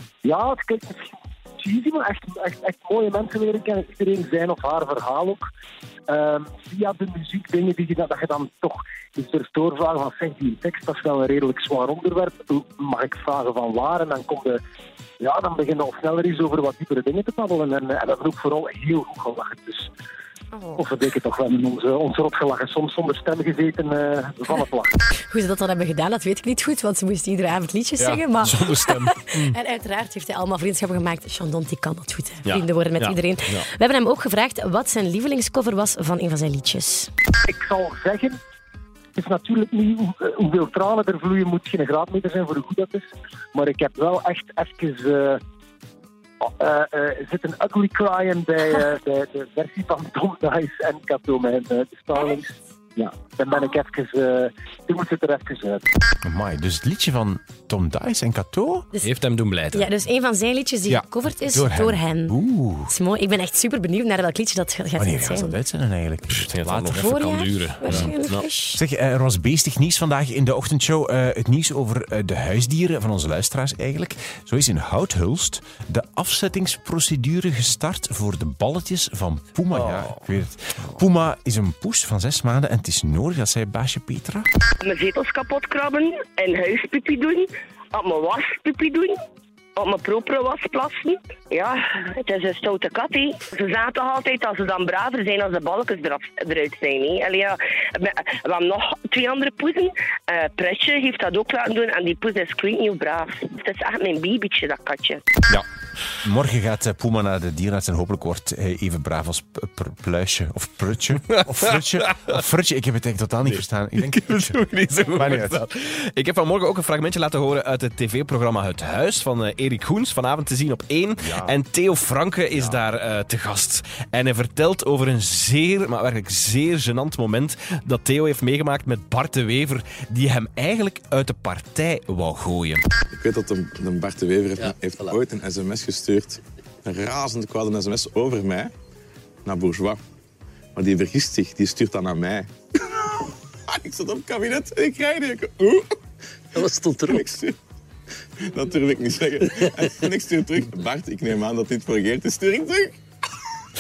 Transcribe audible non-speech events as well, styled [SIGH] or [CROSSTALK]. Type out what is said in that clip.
ja, het klinkt misschien maar echt, echt, echt mooie mensen leren kennen. Iedereen zijn of haar verhaal ook. Ehm, via de muziek, dingen die je, dat je dan toch eens durft doorvragen van zeg, die tekst, dat is wel een redelijk zwaar onderwerp. Mag ik vragen van waar? En dan komt de... Ja, dan begin je al sneller eens over wat diepere dingen te babbelen. En, eh, en dat is vooral heel goed gelachen. Dus, of we denken toch wel in onze, ons rot gelachen. Soms zonder stem gezeten eh, van het lachen. [LAUGHS] Hoe ze dat dan hebben gedaan, dat weet ik niet goed. Want ze moesten iedere avond liedjes Ja, zingen. Maar... Zonder stem. [LAUGHS] En uiteraard heeft hij allemaal vriendschappen gemaakt. Chandon, die kan dat goed. Hè. Ja. Vrienden worden met Ja. iedereen. Ja. We hebben hem ook gevraagd wat zijn lievelingscover was van een van zijn liedjes. Ik zal zeggen, het is natuurlijk niet eh, hoeveel tranen er vloeien, moet geen graadmeter zijn voor hoe goed dat is. Maar ik heb wel echt even eh, eh, eh, zitten ugly crying bij eh, de, de versie van Tom Dice en Kato, mijn de Starlings. Ja, dan ben ik even, uh, toen moet het er even uit. Amai, dus het liedje van Tom Dice en Cato? Heeft hem doen blijten. Ja, dus een van zijn liedjes die Ja, gecoverd is door door hen. Oeh. Dat is mooi. Ik ben echt super benieuwd naar welk liedje dat gaat Wanneer zijn. gaat dat uitzenden eigenlijk? Dat dat nog even kan Voorjaar, duren. waarschijnlijk. Ja. is. Zeg, eh, er was beestig nieuws vandaag in de ochtendshow. Eh, het nieuws over eh, de huisdieren van onze luisteraars eigenlijk. Zo is in Houthulst de afzettingsprocedure gestart voor de balletjes van Puma. Ja, ik weet het. Puma is een poes van zes maanden en het is nodig dat zij baasje Petra... mijn zetels kapot krabben en huispipi doen, op mijn waspipi doen, op mijn propere was plassen. Ja, het is een stoute kat. Ze zaten toch altijd dat ze dan braver zijn als de balkjes eraf, eruit zijn, hè. Allee, ja, we, we hebben nog twee andere poezen. Eh Pretje heeft dat ook laten doen en die poes is niet hoe braaf. Het is echt mijn babytje, dat katje. Ja. Morgen gaat eh, Puma naar de dierenarts en hopelijk wordt hij even braaf als Pluisje of Prutje. [LAUGHS] Of Frutje. Of Frutje. Ik heb het eigenlijk totaal niet verstaan. Ik denk niet zo goed Maar niet uit. verstaan. Ik heb vanmorgen ook een fragmentje laten horen uit het tv-programma Het Huis van eh, Erik Goens. Vanavond te zien op 1. Ja. En Theo Franke is daar eh, te gast. En hij vertelt over een zeer, maar werkelijk zeer gênant moment dat Theo heeft meegemaakt met Bart de Wever, die hem eigenlijk uit de partij wou gooien. Ik weet dat de, de Bart de Wever heeft, heeft ooit een sms gestuurd. Een razend kwade sms over mij naar Bourgeois. Maar die vergist zich, die stuurt dan naar mij. [LAUGHS] ik zat op het kabinet en ik rijd. Ik, oeh. Wat stond [LAUGHS] En erop? Dat durf ik niet zeggen. [LAUGHS] En, ik stuur terug. Bart, ik neem aan dat dit voor Geert is. Stuur ik terug.